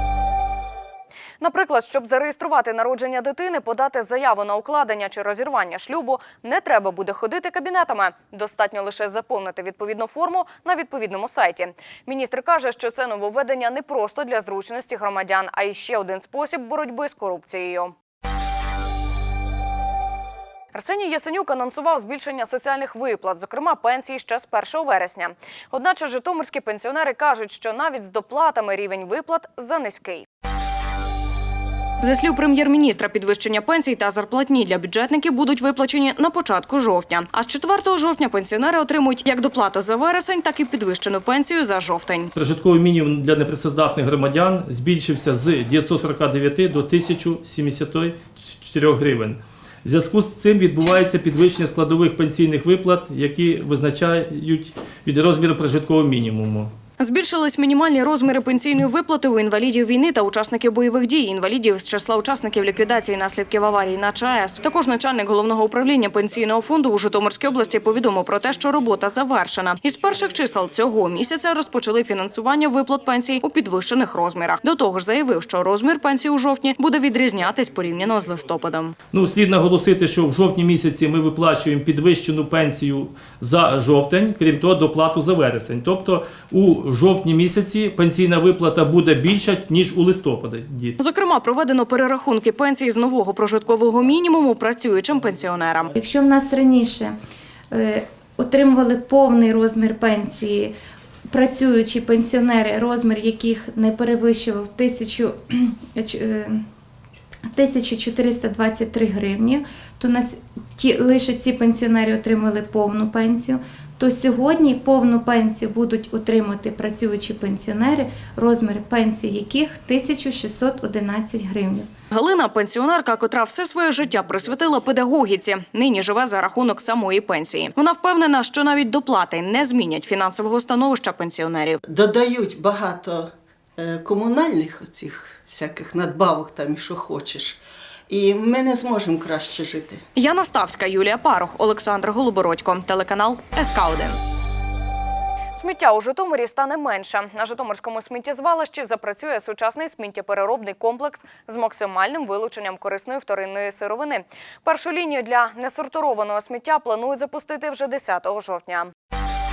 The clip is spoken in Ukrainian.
Наприклад, щоб зареєструвати народження дитини, подати заяву на укладення чи розірвання шлюбу, не треба буде ходити кабінетами. Достатньо лише заповнити відповідну форму на відповідному сайті. Міністр каже, що це нововведення не просто для зручності громадян, а й ще один спосіб боротьби з корупцією. Арсеній Яценюк анонсував збільшення соціальних виплат, зокрема пенсії ще з 1 вересня. Одначе житомирські пенсіонери кажуть, що навіть з доплатами рівень виплат занизький. За слів прем'єр-міністра, підвищення пенсій та зарплатні для бюджетників будуть виплачені на початку жовтня. А з 4 жовтня пенсіонери отримують як доплату за вересень, так і підвищену пенсію за жовтень. Прожитковий мінімум для непрацездатних громадян збільшився з 949 до 1074 гривень. В зв'язку з цим відбувається підвищення складових пенсійних виплат, які визначають від розміру прожиткового мінімуму. Збільшились мінімальні розміри пенсійної виплати у інвалідів війни та учасників бойових дій, інвалідів з числа учасників ліквідації наслідків аварії на ЧАЕС. Також начальник головного управління пенсійного фонду у Житомирській області повідомив про те, що робота завершена. Із перших чисел цього місяця розпочали фінансування виплат пенсій у підвищених розмірах. До того ж, заявив, що розмір пенсії у жовтні буде відрізнятись порівняно з листопадом. Ну, слід наголосити, що в жовтні місяці ми виплачуємо підвищену пенсію за жовтень, крім того, доплату за вересень. Тобто у жовтні місяці пенсійна виплата буде більша ніж у листопаді. Зокрема, проведено перерахунки пенсій з нового прожиткового мінімуму працюючим пенсіонерам. Якщо в нас раніше е, отримували повний розмір пенсії працюючі пенсіонери, розмір яких не перевищував тисячу, е, 1423 гривні, то нас ті, лише ці пенсіонери отримали повну пенсію. То сьогодні повну пенсію будуть отримати працюючі пенсіонери, розмір пенсії яких 1611 гривень. Галина пенсіонерка, котра все своє життя присвятила педагогіці, нині живе за рахунок самої пенсії. Вона впевнена, що навіть доплати не змінять фінансового становища пенсіонерів. додають багато е, комунальних оцих всяких надбавок там, і що хочеш. І ми не зможемо краще жити. Яна Ставська, Юлія Парох, Олександр Голобородько, телеканал СК 1 Сміття у Житомирі стане менше. На Житомирському сміттєзвалищі запрацює сучасний сміттєпереробний комплекс з максимальним вилученням корисної вторинної сировини. Першу лінію для несортованого сміття планують запустити вже 10 жовтня.